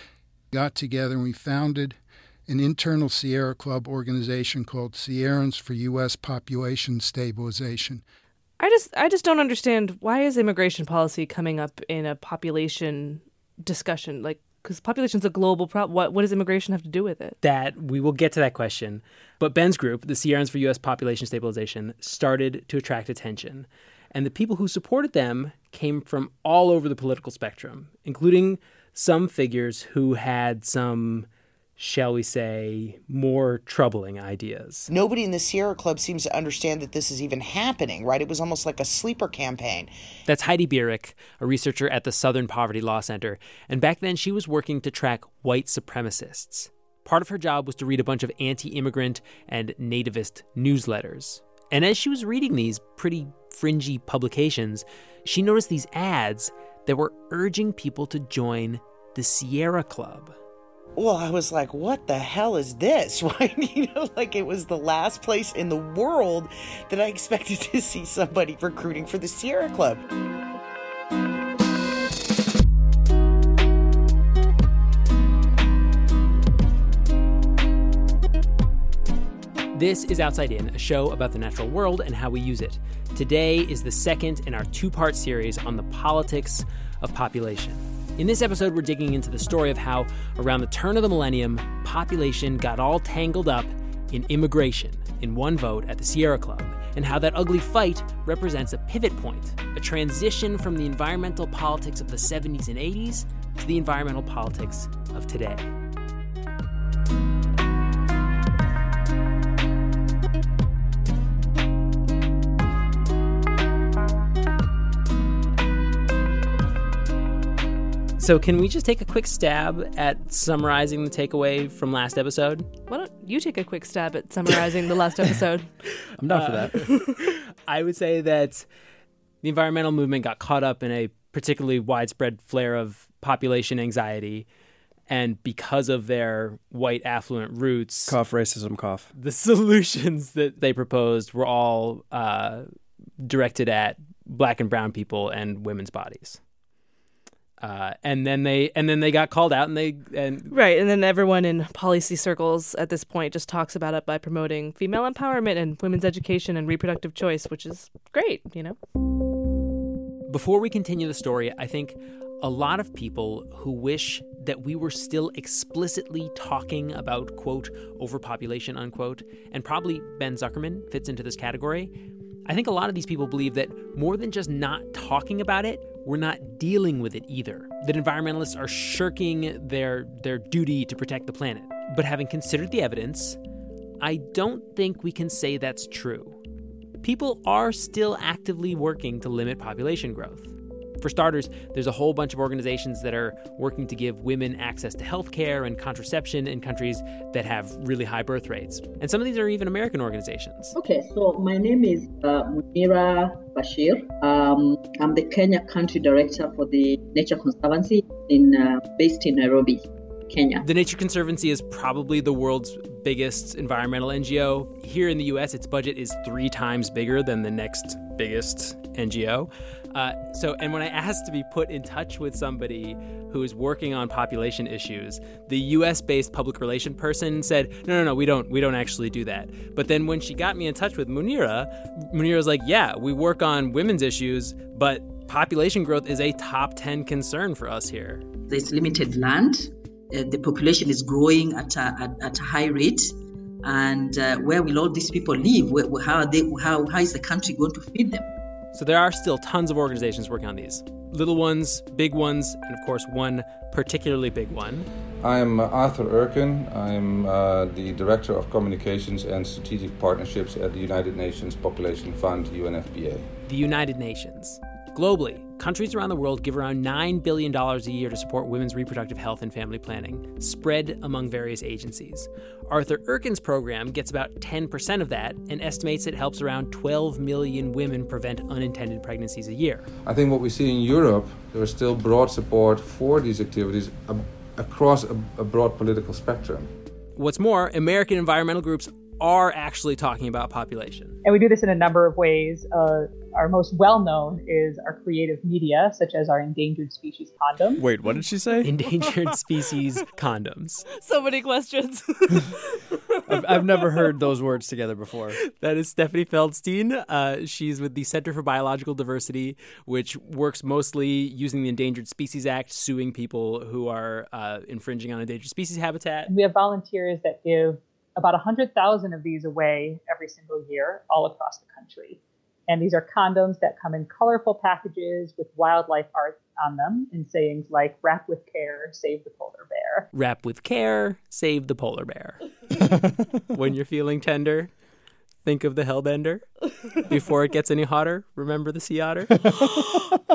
got together and we founded an internal Sierra Club organization called Sierrans for U.S. Population Stabilization. I just I just don't understand why is immigration policy coming up in a population discussion like because population's a global problem. What what does immigration have to do with it? That we will get to that question. But Ben's group, the Sierrans for U.S. Population Stabilization, started to attract attention, and the people who supported them came from all over the political spectrum, including some figures who had some shall we say, more troubling ideas. Nobody in the Sierra Club seems to understand that this is even happening, right? It was almost like a sleeper campaign. That's Heidi Beirich, a researcher at the Southern Poverty Law Center, and back then she was working to track white supremacists. Part of her job was to read a bunch of anti immigrant and nativist newsletters. And as she was reading these pretty fringy publications, she noticed these ads that were urging people to join the Sierra Club well, I was like, what the hell is this? Right? You know, like it was the last place in the world that I expected to see somebody recruiting for the Sierra Club. This is Outside In, a show about the natural world and how we use it. Today is the second in our two part series on the politics of population. In this episode, we're digging into the story of how, around the turn of the millennium, population got all tangled up in immigration in one vote at the Sierra Club, and how that ugly fight represents a pivot point, a transition from the environmental politics of the 70s and 80s to the environmental politics of today. So, can we just take a quick stab at summarizing the takeaway from last episode? Why don't you take a quick stab at summarizing the last episode? I'm down uh, for that. I would say that the environmental movement got caught up in a particularly widespread flare of population anxiety. And because of their white affluent roots, cough racism, cough. The solutions that they proposed were all uh, directed at black and brown people and women's bodies. Uh, and then they and then they got called out and they and right and then everyone in policy circles at this point just talks about it by promoting female empowerment and women's education and reproductive choice which is great you know? Before we continue the story i think a lot of people who wish that we were still explicitly talking about quote overpopulation unquote and probably ben zuckerman fits into this category I think a lot of these people believe that more than just not talking about it, we're not dealing with it either. That environmentalists are shirking their their duty to protect the planet. But having considered the evidence, I don't think we can say that's true. People are still actively working to limit population growth. For starters, there's a whole bunch of organizations that are working to give women access to health care and contraception in countries that have really high birth rates. And some of these are even American organizations. Okay, so my name is uh, Munira Bashir. Um, I'm the Kenya Country Director for the Nature Conservancy in uh, based in Nairobi. Kenya. The Nature Conservancy is probably the world's biggest environmental NGO. Here in the US, its budget is three times bigger than the next biggest NGO. Uh, so, and when I asked to be put in touch with somebody who is working on population issues, the U.S.-based public relation person said, "No, no, no, we don't, we don't actually do that." But then when she got me in touch with Munira, Munira was like, "Yeah, we work on women's issues, but population growth is a top ten concern for us here." There's limited land. Uh, the population is growing at a, at, at a high rate and uh, where will all these people live? Where, how, they, how, how is the country going to feed them? So there are still tons of organizations working on these little ones, big ones, and of course, one particularly big one. I'm Arthur Erken. I'm uh, the Director of Communications and Strategic Partnerships at the United Nations Population Fund, UNFPA. The United Nations. Globally, countries around the world give around $9 billion a year to support women's reproductive health and family planning, spread among various agencies. Arthur Erken's program gets about 10% of that and estimates it helps around 12 million women prevent unintended pregnancies a year. I think what we see in Europe, there is still broad support for these activities across a, a broad political spectrum. What's more, American environmental groups are actually talking about population. And we do this in a number of ways. Uh, our most well known is our creative media, such as our endangered species condoms. Wait, what did she say? Endangered species condoms. So many questions. I've, I've never heard those words together before. That is Stephanie Feldstein. Uh, she's with the Center for Biological Diversity, which works mostly using the Endangered Species Act, suing people who are uh, infringing on endangered species habitat. We have volunteers that give about 100,000 of these away every single year all across the country. And these are condoms that come in colorful packages with wildlife art on them and sayings like wrap with care, save the polar bear. Wrap with care, save the polar bear. when you're feeling tender, think of the hellbender. Before it gets any hotter, remember the sea otter.